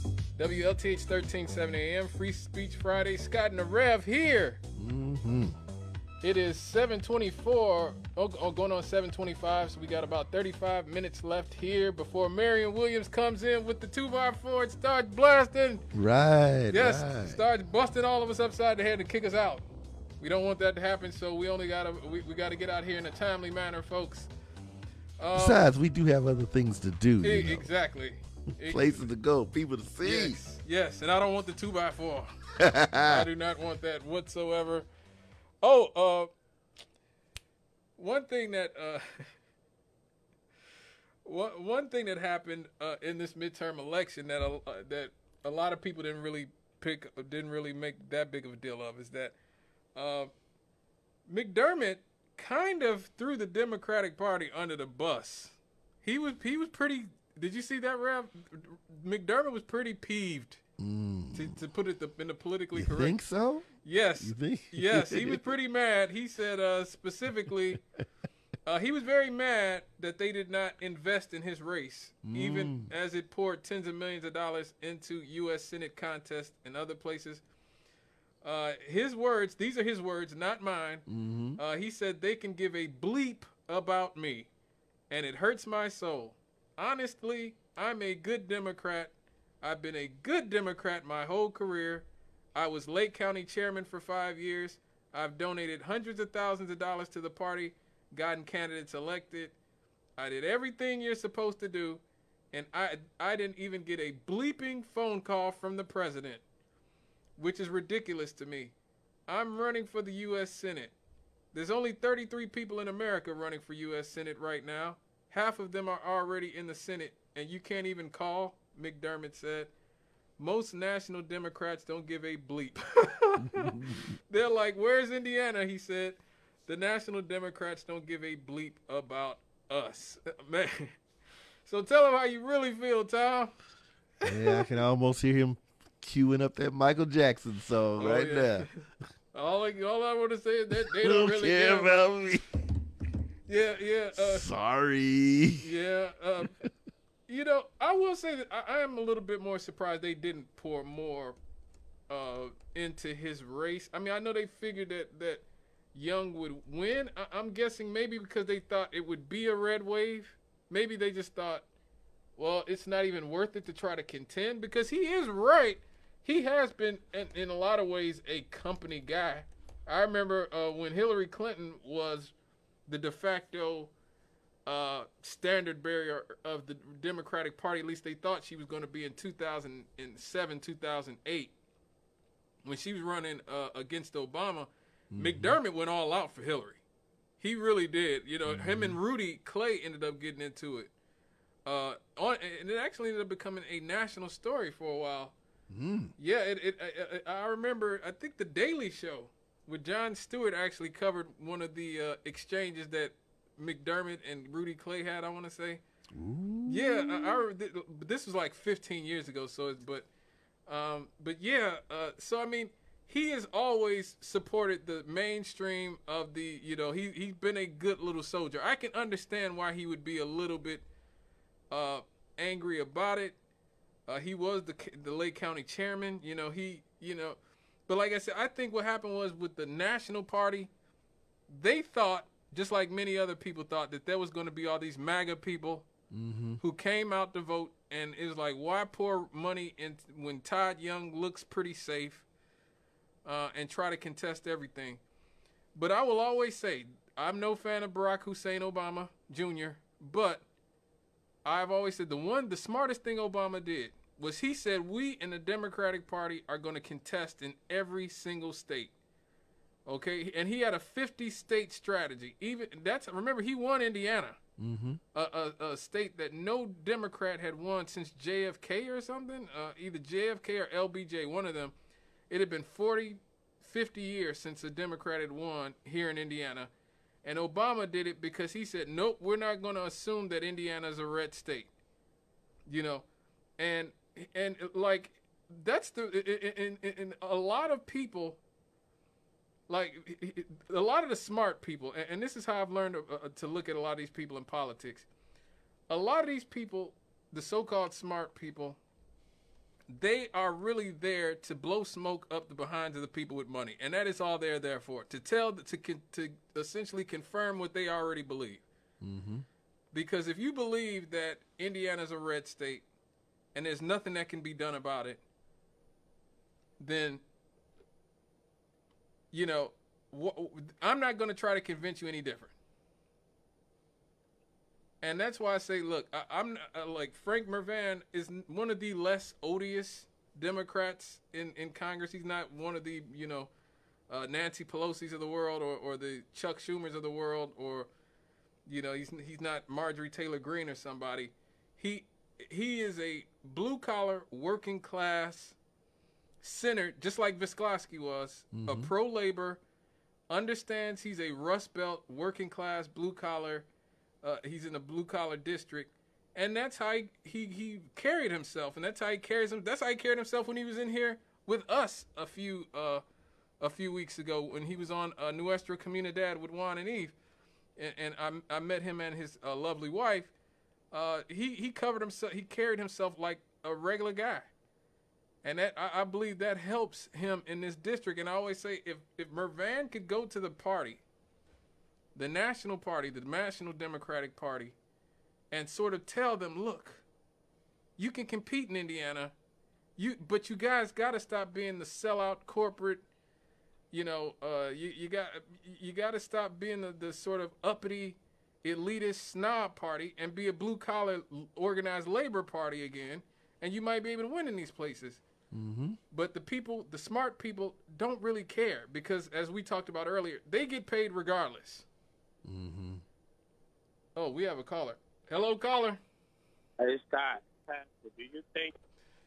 WLTH 1370 AM, Free Speech Friday. Scott and the Rev here. Mm-hmm. It is 724, oh, oh, going on 725, so we got about 35 minutes left here before Marion Williams comes in with the 2x4 and starts blasting. Right. Yes, right. starts busting all of us upside the head to kick us out. We don't want that to happen, so we only gotta we, we gotta get out here in a timely manner, folks. Um, Besides, we do have other things to do. exactly. Places to go, people to see. Yes, yes, and I don't want the two by four. I do not want that whatsoever. Oh, uh, one thing that uh, one one thing that happened uh, in this midterm election that a, uh, that a lot of people didn't really pick, didn't really make that big of a deal of is that uh, McDermott kind of threw the Democratic Party under the bus. He was he was pretty. Did you see that, Rev? McDermott was pretty peeved. To, to put it the, in the politically you correct. think so? Yes. You think? yes, he was pretty mad. He said uh, specifically, uh, he was very mad that they did not invest in his race, even as it poured tens of millions of dollars into U.S. Senate contests and other places. Uh, his words, these are his words, not mine. Mm-hmm. Uh, he said they can give a bleep about me, and it hurts my soul. Honestly, I'm a good Democrat. I've been a good Democrat my whole career. I was Lake County chairman for five years. I've donated hundreds of thousands of dollars to the party, gotten candidates elected. I did everything you're supposed to do, and I I didn't even get a bleeping phone call from the president, which is ridiculous to me. I'm running for the U.S. Senate. There's only 33 people in America running for U.S. Senate right now. Half of them are already in the Senate, and you can't even call, McDermott said. Most national Democrats don't give a bleep. They're like, Where's Indiana? He said. The national Democrats don't give a bleep about us. Man. So tell them how you really feel, Tom. yeah, I can almost hear him queuing up that Michael Jackson song Oh, right yeah. now. All I, all I want to say is that they Don't don't really care care. about me. Yeah, yeah. Uh, Sorry. Yeah, um, you know, I will say that I, I am a little bit more surprised they didn't pour more uh, into his race. I mean, I know they figured that that Young would win. I, I'm guessing maybe because they thought it would be a red wave. Maybe they just thought, well, it's not even worth it to try to contend because he is right. He has been, in, in a lot of ways, a company guy. I remember uh, when Hillary Clinton was the de facto uh, standard bearer of the Democratic Party. At least they thought she was going to be in 2007, 2008, when she was running uh, against Obama. McDermott went all out for Hillary. He really did. You know, him and Rudy Clay ended up getting into it. Uh, on, and it actually ended up becoming a national story for a while. Mm. Yeah, it, it, I, remember. I think the Daily Show with Jon Stewart actually covered one of the uh, exchanges that McDermott and Rudy Clay had. I want to say. Yeah, I, I but this was like 15 years ago. So, it's, but, um, but yeah. Uh, so I mean, he has always supported the mainstream of the. You know, he he's been a good little soldier. I can understand why he would be a little bit uh, angry about it. Uh, he was the the Lake County chairman. You know, he you know, but like I said, I think what happened was with the National Party, they thought just like many other people thought that there was going to be all these MAGA people who came out to vote, and it was like, why pour money in when Todd Young looks pretty safe, uh, and try to contest everything. But I will always say, I'm no fan of Barack Hussein Obama Jr., but I've always said the one, the smartest thing Obama did was he said we in the Democratic Party are going to contest in every single state. Okay, and he had a 50 state strategy. Even that's remember he won Indiana, Mm-hmm. a, a, a state that no Democrat had won since JFK or something. Uh, either JFK or LBJ, one of them. It had been 40, 50 years since a Democrat had won here in Indiana. And Obama did it because he said, nope, we're not going to assume that Indiana is a red state. You know, and and like that's the and, and, and a lot of people like a lot of the smart people and, this is how i've learned uh, to look at a lot of these people in politics a lot of these people the so-called smart people, they are really there to blow smoke up the behinds of the people with money, and that is all they're there for to tell to to essentially confirm what they already believe. Mm-hmm. Because if you believe that Indiana's a red state and there's nothing that can be done about it, then you know wh- I'm not going to try to convince you any different. And that's why I say, look, I, am uh, like Frank Mrvan is one of the less odious Democrats in, in Congress. He's not one of the, you know, uh, Nancy Pelosi's of the world or, or the Chuck Schumer's of the world or, you know, he's he's not Marjorie Taylor Greene or somebody. He he is a blue collar working class center, just like Visclosky was, mm-hmm. a pro labor, understands he's a Rust Belt working class blue collar uh, he's in a blue collar district, and that's how he, he, he carried himself, and that's how he carries him. That's how he carried himself when he was in here with us a few uh, a few weeks ago when he was on uh, Nuestra Comunidad with Juan and Eve, and, and I, I met him and his uh, lovely wife. Uh, he he covered himself. He carried himself like a regular guy, and that I, I believe that helps him in this district. And I always say, if if Mrvan could go to the party the National Party, the National Democratic Party, and sort of tell them, look, you can compete in Indiana, you but you guys got to stop being the sellout corporate. You know, uh, you you got you got to stop being the, the sort of uppity, elitist snob party and be a blue collar organized labor party again, and you might be able to win in these places. Mm-hmm. But the people, the smart people, don't really care because, as we talked about earlier, they get paid regardless. Mm-hmm. Oh, we have a caller. Hello, caller. Hey, Scott. Pastor, do you think?